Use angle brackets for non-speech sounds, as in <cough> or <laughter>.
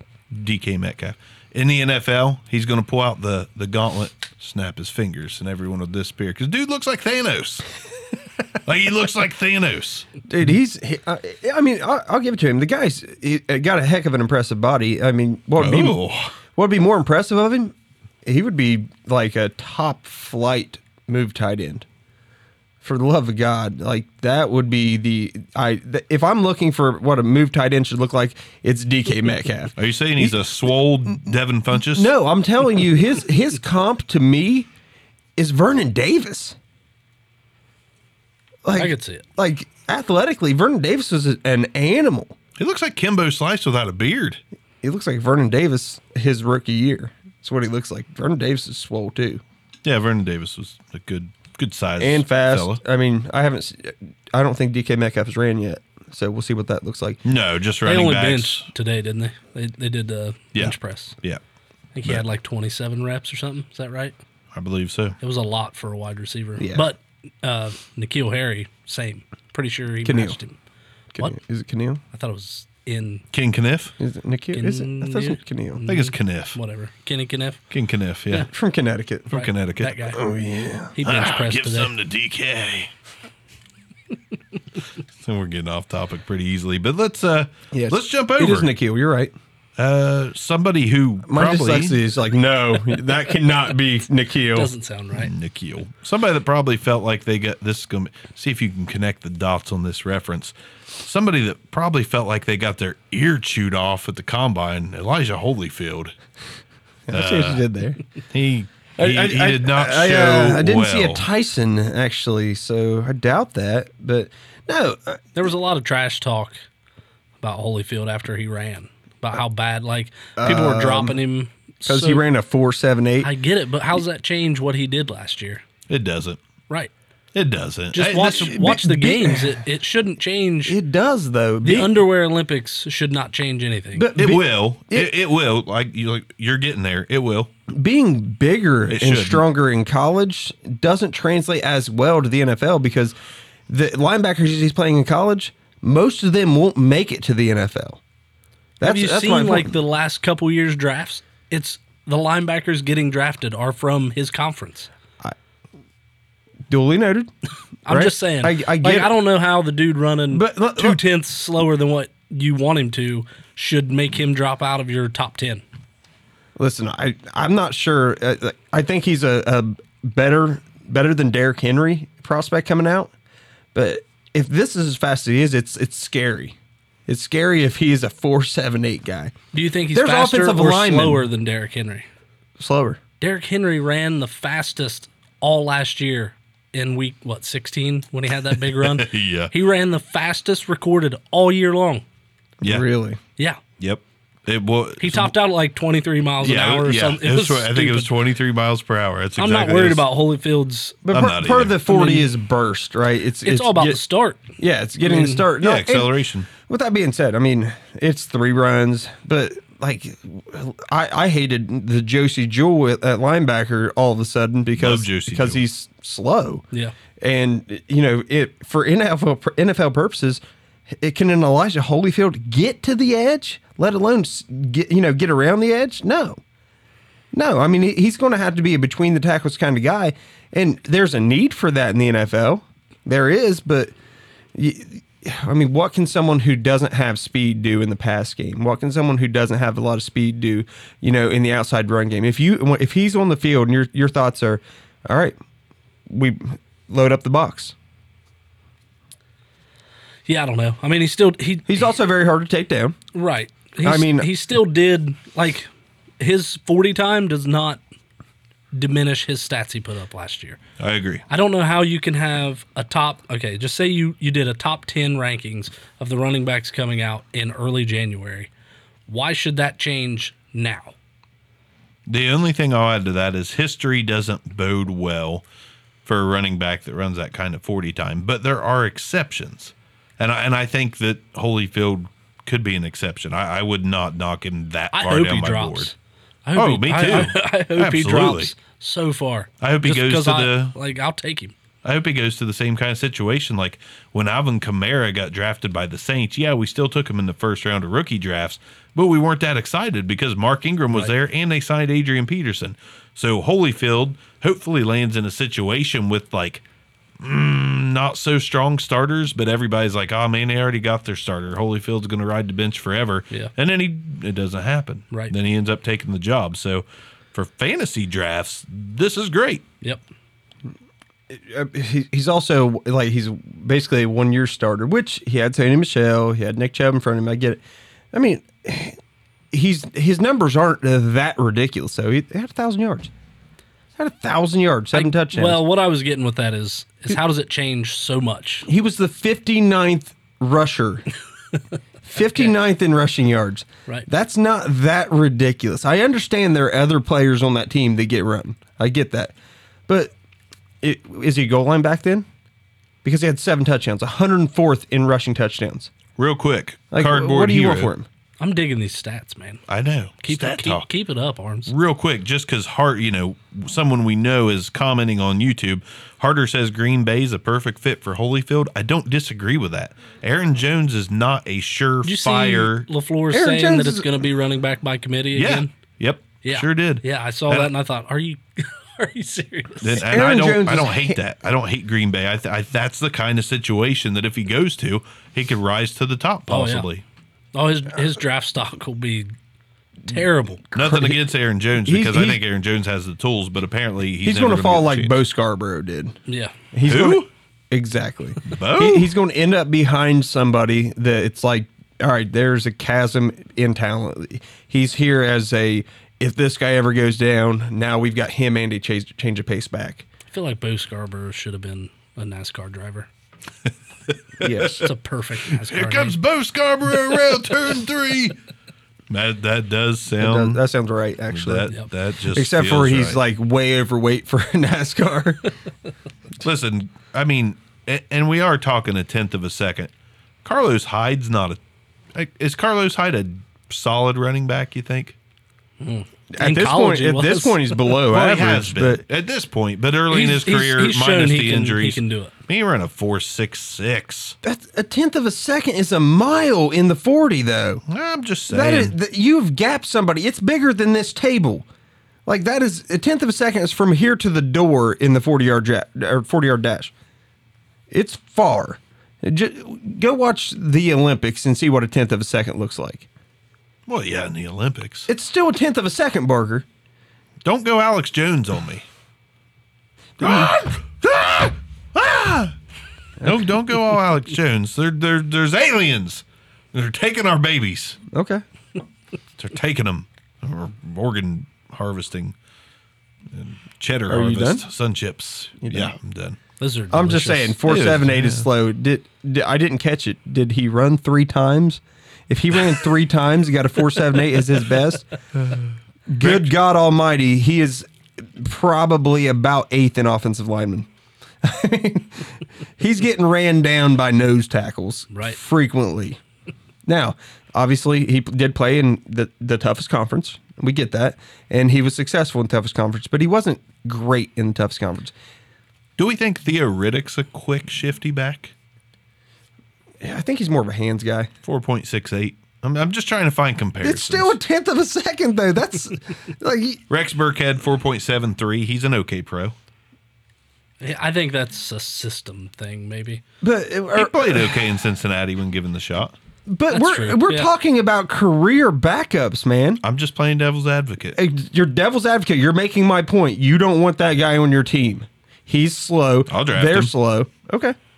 DK Metcalf in the NFL, he's going to pull out the the gauntlet, snap his fingers, and everyone will disappear. Because dude looks like Thanos. like he looks like Thanos. Dude, he's. He, I, I mean, I'll, I'll give it to him. The guy's he, uh, got a heck of an impressive body. I mean, what would, be, Oh. what would be more impressive of him? He would be like a top flight move tight end. For the love of God, like that would be the I. th- if I'm looking for what a move tight end should look like, it's DK Metcalf. Are you saying he's a swole Devin Funches? no, I'm telling you, his his comp to me is Vernon Davis. Like I could see it. Like athletically, Vernon Davis was a- an animal. he looks like Kimbo Slice without a beard. He looks like Vernon Davis his rookie year. That's what he looks like. Vernon Davis is swole too. Yeah, Vernon Davis was a good good size and fast. fella. I mean, I haven't. s- I don't think DK Metcalf has ran yet, so we'll see what that looks like. No, just They running only backs. benched today, didn't they? They, they did the Yeah. bench press. Yeah, I think he had like 27 reps or something. Is that right? I believe so. It was a lot for a wide receiver. Yeah. But uh, Nikhil Harry, same. Pretty sure he Kinneal. matched him. Can What? you- Is it Keneal? I thought it was in King Kniff. Is it Nikhil? Is it? I thought it was I Keneal. think it's Kniff. whatever. Kenny Kniff. King Kniff. Yeah. From Connecticut. From Connecticut. That guy. Oh yeah. He bench Ah, pressed give today. some to <laughs> DK. so we're getting off topic pretty easily, but let's uh Yeah. let's jump It is over. Nikhil. You're right. uh, somebody who My dyslexia probably is like no, that cannot be Nikhil. Doesn't sound right. Nikhil. Somebody that probably felt like they got this. is gonna be- See if you can connect the dots on this reference. Somebody that probably felt like they got their ear chewed off at the combine. Elijah Holyfield. I see what you did there. He he, he did not I, show. uh, I didn't well. see a Tyson actually, so I doubt that. But no, uh, There was a lot of trash talk about Holyfield after he ran, about how bad, like, people were dropping him. because so- Um, he ran a four seven eight. I get it, but how's that change what he did last year? It doesn't. Right. It doesn't. Just Hey, watch this- watch the be- games. <sighs> It, it shouldn't change. it does though. the Be- underwear Olympics should not change anything. but It be- will. It, it will. Like you, like you're getting there. It will. being bigger and shouldn't. stronger in college doesn't translate as well to the NFL because the linebackers he's playing in college, most of them won't make it to the NFL. That's, Have you that's my seen like point. the last couple years drafts? It's the linebackers getting drafted are from his conference. duly noted. I'm Right? just saying. I, I Like, get. it. I don't know how the dude running But look- two look- tenths slower than what you want him to should make him drop out of your top ten. Listen, I I'm not sure. I, I think he's a, a better better than Derrick Henry prospect coming out. But if this is as fast as he is, it's it's scary. It's scary if he is a four seven eight guy. Do you think he's There's faster offensive or linemen. slower than Derrick Henry? Slower. Derrick Henry ran the fastest all last year in week what 16 when he had that big run. <laughs> Yeah. He ran the fastest recorded all year long. Yeah. Really. Yeah. Yep. It will. He topped out at like 23 miles an hour or something. It That's was right. I think it was stupid. 23 miles per hour. That's I'm exactly not worried it was. about Holyfield's. But I'm part, not part of either. the 40 is burst, right? It's It's, all about get- the start. Yeah, it's getting the start. Yeah, No, and acceleration. with that being said, I mean, it's three runs, but like I, I hated the Josie Jewell at at linebacker all of a sudden because Love Josie because Jewell. he's slow. Yeah. And you know, it for NFL pur- NFL purposes, it can an Elijah Holyfield get to the edge, let alone s- get you know, get around the edge? No. No, I mean he- he's going to have to be a between the tackles kind of guy, and there's a need for that in the NFL. There is, but y- I mean, what can someone who doesn't have speed do in the pass game? What can someone who doesn't have a lot of speed do, you know, in the outside run game? If you if he's on the field and your your thoughts are, all right, we load up the box. Yeah, I don't know. I mean, he still he He's also very hard to take down. right. He's, I mean- he still did like his 40 time does not diminish his stats he put up last year. I agree. I don't know how you can have a top. Okay, just say you you did a top ten rankings of the running backs coming out in early January. Why should that change now? The only thing I'll add to that is history doesn't bode well for a running back that runs that kind of 40 time, but there are exceptions. And I, and I think that Holyfield could be an exception. I, I would not knock him that I far hope down he my drops. board. I hope Oh, he, me I- too. I, I hope he Absolutely. drops so far. I hope he Just goes because to I- the- like. I'll take him. I hope he goes to the same kind of situation like when Alvin Kamara got drafted by the Saints. Yeah, we still took him in the first round of rookie drafts, but we weren't that excited because Mark Ingram was there and they signed Adrian Peterson. So Holyfield hopefully lands in a situation with like mm, not so strong starters, but everybody's like, oh man, they already got their starter. Holyfield's going to ride the bench forever. Yeah. And then he, it doesn't happen. Right. Then he ends up taking the job. So for fantasy drafts, this is great. Yep. Uh, he- he's also like he's basically a one year starter, which he had Tony Michelle, he had Nick Chubb in front of him. I get it. I mean, he's his numbers aren't uh, that ridiculous. So he had a thousand yards, had a thousand yards, seven touchdowns. Well, what I was getting with that is is how does it change so much? he was the 59th rusher. 59th in rushing yards. Right. That's not that ridiculous. I understand there are other players on that team that get run. I get that. But it, is he a goal line back then? Because he had seven touchdowns, 104th in rushing touchdowns. Real quick, Like, cardboard what do you hero. want for him? I'm digging these stats, man. I know. Keep Stat it, keep, talk. keep it up, arms. Real quick, just because Hart, you know, someone we know is commenting on YouTube. Harder says Green Bay's a perfect fit for Holyfield. I don't disagree with that. Aaron Jones is not Did a you surefire. see Lafleur Aaron saying Jones that is- it's going to be running back by committee Yeah. again? Yep. Sure did. Yeah, I saw that and I thought, are you <laughs> are you serious? <laughs> Then- and I Aaron don't, Jones I is don't ha- hate that. I don't hate Green Bay. I, th- I that's the kind of situation that if he goes to, he could rise to the top Oh, yeah. possibly. oh, his his draft stock will be terrible. Nothing against Aaron Jones He's- because I he- think Aaron Jones has the tools, but apparently he's, He's never going to gonna get fall the like chance. Bo Scarborough did. Yeah. He's Who? Gonna, exactly. Bo? He- he's going to end up behind somebody that it's like, all right, there's a chasm in talent. He's here as a, if this guy ever goes down, now we've got him and a change, change of pace back. I feel like Bo Scarborough should have been a NASCAR driver. Yes. <laughs> It's a <laughs> perfect NASCAR. Here comes Bo Scarborough <laughs> around turn three. That that does sound that sounds right, actually. Um, that Yep. that just Except for feels he's right. like way overweight for <laughs> NASCAR. listen. I mean, a- and we are talking a tenth of a second. Carlos Hyde's not a. like, Is Carlos Hyde a solid running back? You think? at this college point, he at this was. point, he's below Well, he has Oh, average. been But at this point, but early in his He's- he's- career, he's shown minus he the can- he injuries, can do it. He ran a four six six. that's a tenth of a second is a mile in the forty, though. I'm just saying. That is, that you've gapped somebody. It's bigger than this table. Like that is a tenth of a second is from here to the door in the forty yard ja- or forty yard dash. It's far. Ju- go watch the Olympics and see what a tenth of a second looks like. well, yeah, in the Olympics. It's still a tenth of a second, Barker. Don't go Alex Jones on <laughs> me. Ah! No, don't go all Alex Jones. There, there, there's aliens. They're taking our babies. Okay. They're taking them. Or organ harvesting, and cheddar Are you harvest, done? sun chips. yeah, I'm done. Those are I'm just saying, delicious. four seven eight is yeah. slow. Did, did I didn't catch it? Did he run three times? If he <laughs> ran three times, he got a four seven eight as his best. Good God Almighty, he is probably about eighth in offensive lineman. I mean, <laughs> he's getting ran down by nose tackles Right. frequently. Now, obviously, he did play in the, the toughest conference. We get that. And he was successful in the toughest conference, but he wasn't great in the toughest conference. Do we think Theoretic's a quick shifty back? Yeah, I think he's more of a hands guy. Four point six eight. I'm, I'm just trying to find comparisons. It's still a tenth of a second <laughs> though. That's like he- Rex Burkhead four point seven three. He's an okay pro. Yeah, I think that's a system thing, maybe. but uh, He or- played okay in Cincinnati when given the shot. but we're true, we're yeah. talking about career backups, man. I'm just playing devil's advocate. Hey, You're devil's advocate. You're making my point. You don't want that guy on your team. He's slow. I'll draft They're him. slow. Okay.